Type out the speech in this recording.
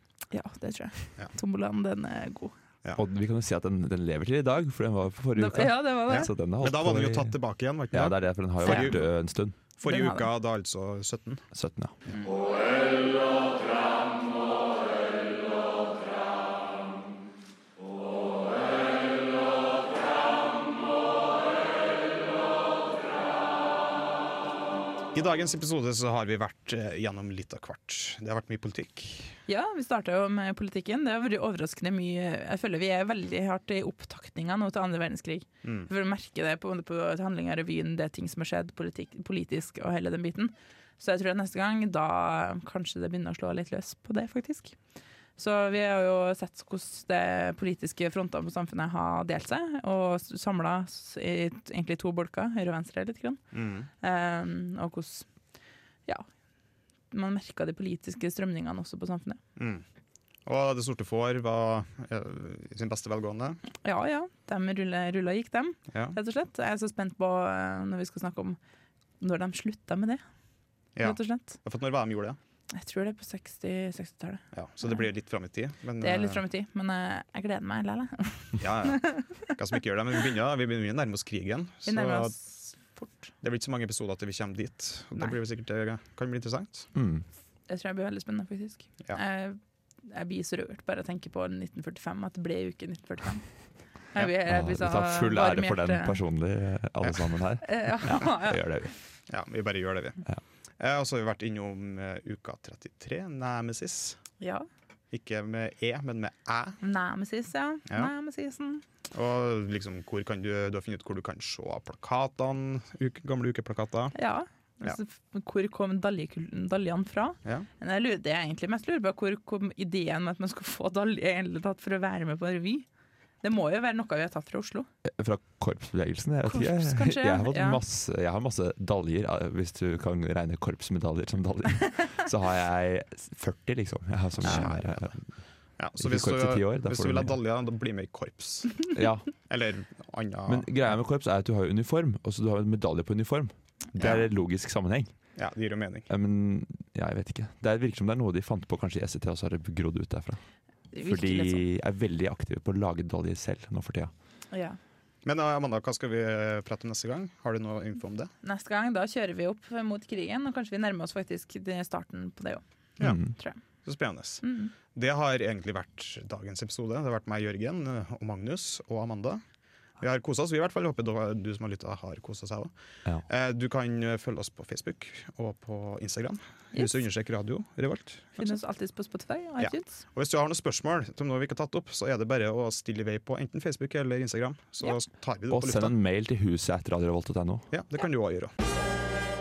Ja, det tror jeg. Ja. Tombolaen, den er god. Og vi kan jo si at den, den lever til i dag, for den var på forrige Det, uke. ja, det var det. Ja. Men da var den jo tatt tilbake igjen, var ikke Ja, det? det er det, for den har jo vært død en stund. Forrige uka, da altså 17. 17, ja. I dagens episode så har vi vært eh, gjennom litt av hvert. Det har vært mye politikk. Ja, vi starta jo med politikken. Det har vært overraskende mye Jeg føler vi er veldig hardt i opptakninga nå til andre verdenskrig. Mm. For å merke det på, på handlinga i revyen, det er ting som har skjedd politikk, politisk og hele den biten. Så jeg tror at neste gang, da kanskje det begynner å slå litt løs på det, faktisk. Så vi har jo sett hvordan de politiske frontene på samfunnet har delt seg, og samla i egentlig to bolker, høyre og venstre, litt. Grann. Mm. Um, og hvordan ja, man merka de politiske strømningene også på samfunnet. Mm. Og Det sorte får var i sin beste velgående. Ja ja, de rulla, gikk, dem, Ja. rett og slett. Jeg er så spent på eh, når vi skal snakke om når de slutta med det, Ja. rett og slett. For når var de gjorde det? Jeg tror det er på 60 60-tallet. Ja. Så det blir litt fram i tid. Men, Det er litt eh, fram i tid, men uh, jeg gleder meg likevel. Ja, ja. Hva som ikke gjør det, men vi begynner, vi begynner å nærme oss krigen. Vi nærmer Så oss fort. det blir ikke så mange episoder til vi kommer dit. Og det blir jo sikkert, det kan bli interessant. Mm. Det tror jeg blir veldig spennende, faktisk. Ja. Jeg, jeg blir så rørt bare jeg tenker på 1945, at det ble uke 1945. Ja. Jeg jeg blir vi tar full ære for den personlig, alle sammen her. Eh, Ja, Ja, ja. vi gjør det, vi. Ja, vi bare gjør det, vi. Ja. Eh, og så har vi vært innom eh, uka 33, Nemesis. ja. Ikke med E, men med æ. Nemesis, ja. Ja. Nemesisen. Og liksom, hvor kan du, du har funnet ut hvor du kan se plakatene, uke, gamle ukeplakater. Ja. Ja. Altså, hvor kom daljene fra? Ja. Det jeg egentlig mest lurer på, er hvor kom ideen med at man skulle få dalje tatt for å være med på revy? Det må jo være noe vi har tatt fra Oslo. Fra korpsbevegelsen? Jeg. Korps, kanskje, jeg, har fått ja. masse, jeg har masse daljer, eh, hvis du kan regne korpsmedaljer som daljer. Så har jeg 40, liksom. Jeg har som Kjære er. Ja, så hvis du, år, hvis du vil ha dalje, da bli med i korps. ja. Eller anna Men greia med korps er at du har uniform, og så du har medalje på uniform. Det er Ja. logisk sammenheng. Ja, det gir jo mening. Men ja, jeg vet ikke. Det virker som det er noe de fant på kanskje i SET, og så har det grodd ut derfra. For de sånn. er veldig aktive på å lage dolly selv nå for tida. Ja. Men eh, Amanda, hva skal vi eh, prate om neste gang? Har du noe info om det? Neste gang da kjører vi opp mot krigen, og kanskje vi nærmer oss faktisk starten på det òg. Ja. Mm. Så spennende. Mm. Det har egentlig vært dagens episode. Det har vært meg, Jørgen, eh, og Magnus og Amanda. Vi har kosa oss, vi i hvert fall. Håper du, du som har lytta, har kosa seg òg. Ja. Du kan eh, følge oss på Facebook og på Instagram. Yes. Huset understrek radio, Revolt. Finnes alltid på Spotify og Ja. iTunes. Og hvis du har noen spørsmål som noe vi ikke har tatt opp, så er det bare å stille i vei på enten Facebook eller Instagram. Så Ja. tar vi det Og på lufta. Og send en mail til huset etter radiorevolt.no. Ja, det kan du òg gjøre.